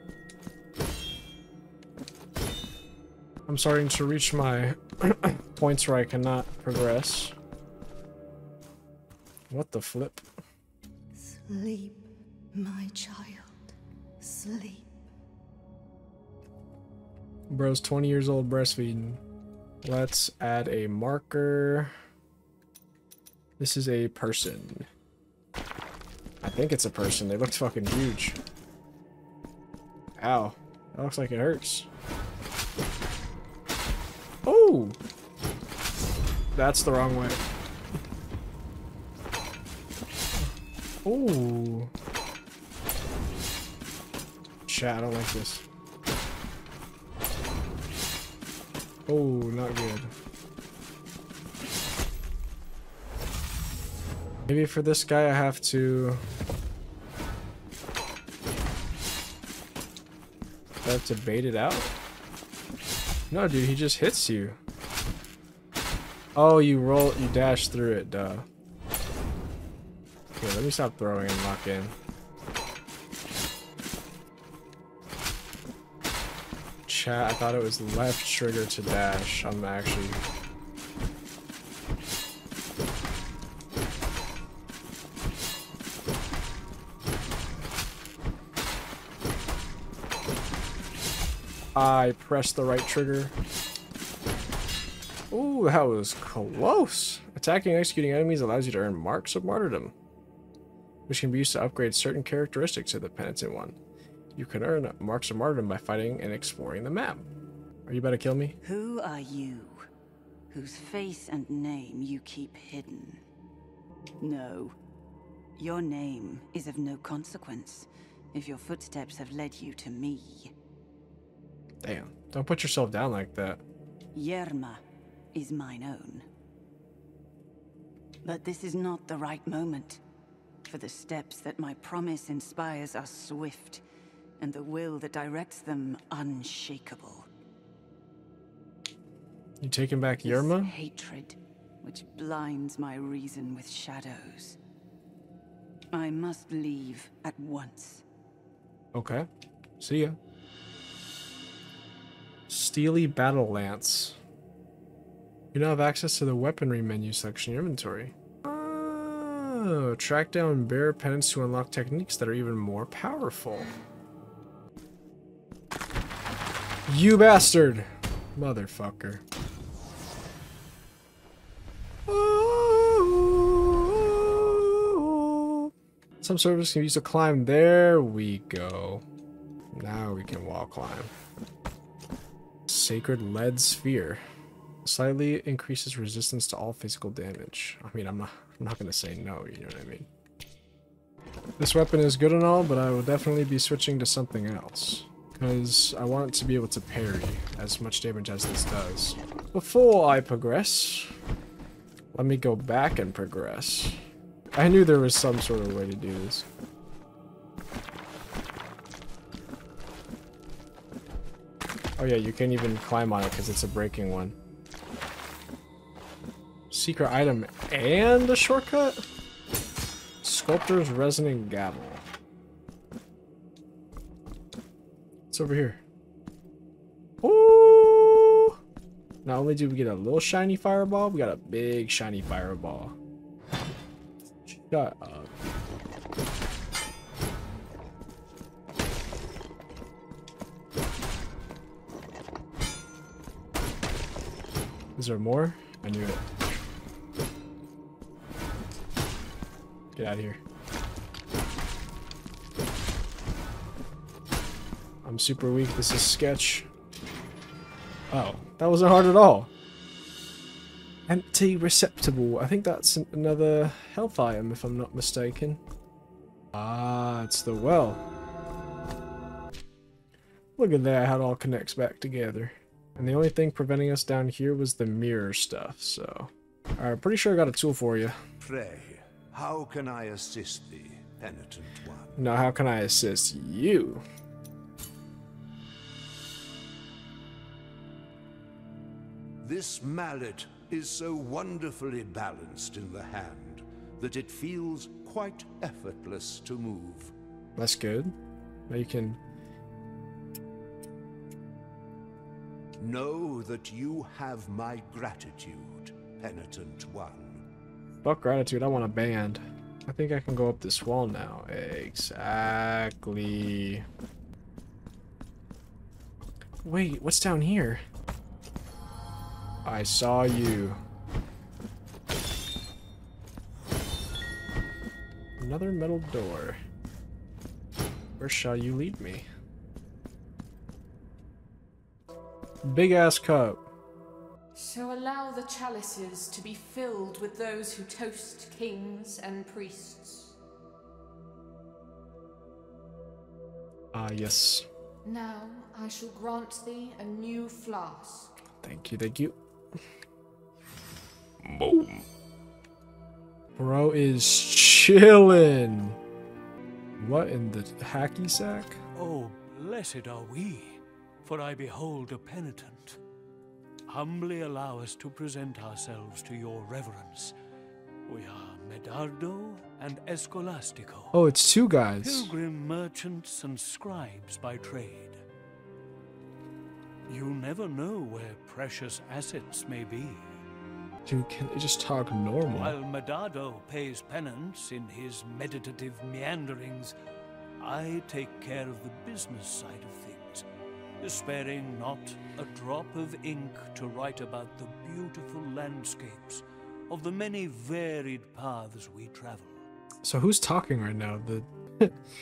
I'm starting to reach my points where I cannot progress. What the flip? Sleep, my child. Sleep. Bro's 20 years old breastfeeding. Let's add a marker. This is a person. I think it's a person. They looked fucking huge. Ow. That looks like it hurts. Oh! That's the wrong way. Oh. Chat, I don't like this. Oh, not good. Maybe for this guy I have to... I have to bait it out? No, dude, he just hits you. Oh, you roll, you dash through it, duh. Okay, let me stop throwing and lock in. Chat, I thought it was left trigger to dash. I'm actually... I pressed the right trigger. Ooh, that was close. Attacking and executing enemies allows you to earn marks of martyrdom, which can be used to upgrade certain characteristics of the penitent one. You can earn marks of martyrdom by fighting and exploring the map. Are you about to kill me? Who are you, whose face and name you keep hidden? No. Your name is of no consequence if your footsteps have led you to me. Damn. Don't put yourself down like that. Yerma is mine own. But this is not the right moment, for the steps that my promise inspires are swift, and the will that directs them unshakable. You taking back This Yerma? hatred, which blinds my reason with shadows. I must leave at once. Okay. See ya. Steely Battle Lance. You now have access to the weaponry menu section your inventory. Oh, track down bear pennants to unlock techniques that are even more powerful. You bastard! Motherfucker. Some servers can use to climb. There we go. Now we can wall climb. Sacred Lead Sphere. Slightly increases resistance to all physical damage. I mean, I'm not, I'm not gonna say no, you know what I mean? This weapon is good and all, but I will definitely be switching to something else. Because I want to be able to parry as much damage as this does. Before I progress, let me go back and progress. I knew there was some sort of way to do this. Oh yeah, you can't even climb on it because it's a breaking one. Secret item and a shortcut? Sculptor's Resonant Gavel. It's over here. Ooh! Not only do we get a little shiny fireball, we got a big shiny fireball. Shut up. Is there more? I knew it. Get out of here. I'm super weak. This is sketch. Oh, that wasn't hard at all. Empty receptacle. I think that's an- another health item, if I'm not mistaken. Ah, it's the well. Look at that, how it all connects back together. And the only thing preventing us down here was the mirror stuff, so... Alright, pretty sure I got a tool for you. Pray, how can I assist thee, penitent one? Now, how can I assist you? This mallet is so wonderfully balanced in the hand that it feels quite effortless to move. That's good. Now you can... Know that you have my gratitude, penitent one. Fuck gratitude, I want a band. I think I can go up this wall now. Exactly. Wait, what's down here? I saw you. Another metal door. Where shall you lead me? Big ass cup. So allow the chalices to be filled with those who toast kings and priests. Ah, yes. Now I shall grant thee a new flask. Thank you, thank you. Boom. Bro is chillin'. What in the hacky sack? Oh, blessed are we, for I behold a penitent. Humbly allow us to present ourselves to your reverence. We are Medardo and Escolastico, Oh, it's two guys. pilgrim merchants and scribes by trade. You never know where precious assets may be. Dude, can they just talk normal? While Medardo pays penance in his meditative meanderings, I take care of the business side of things, sparing not a drop of ink to write about the beautiful landscapes of the many varied paths we travel. So who's talking right now? The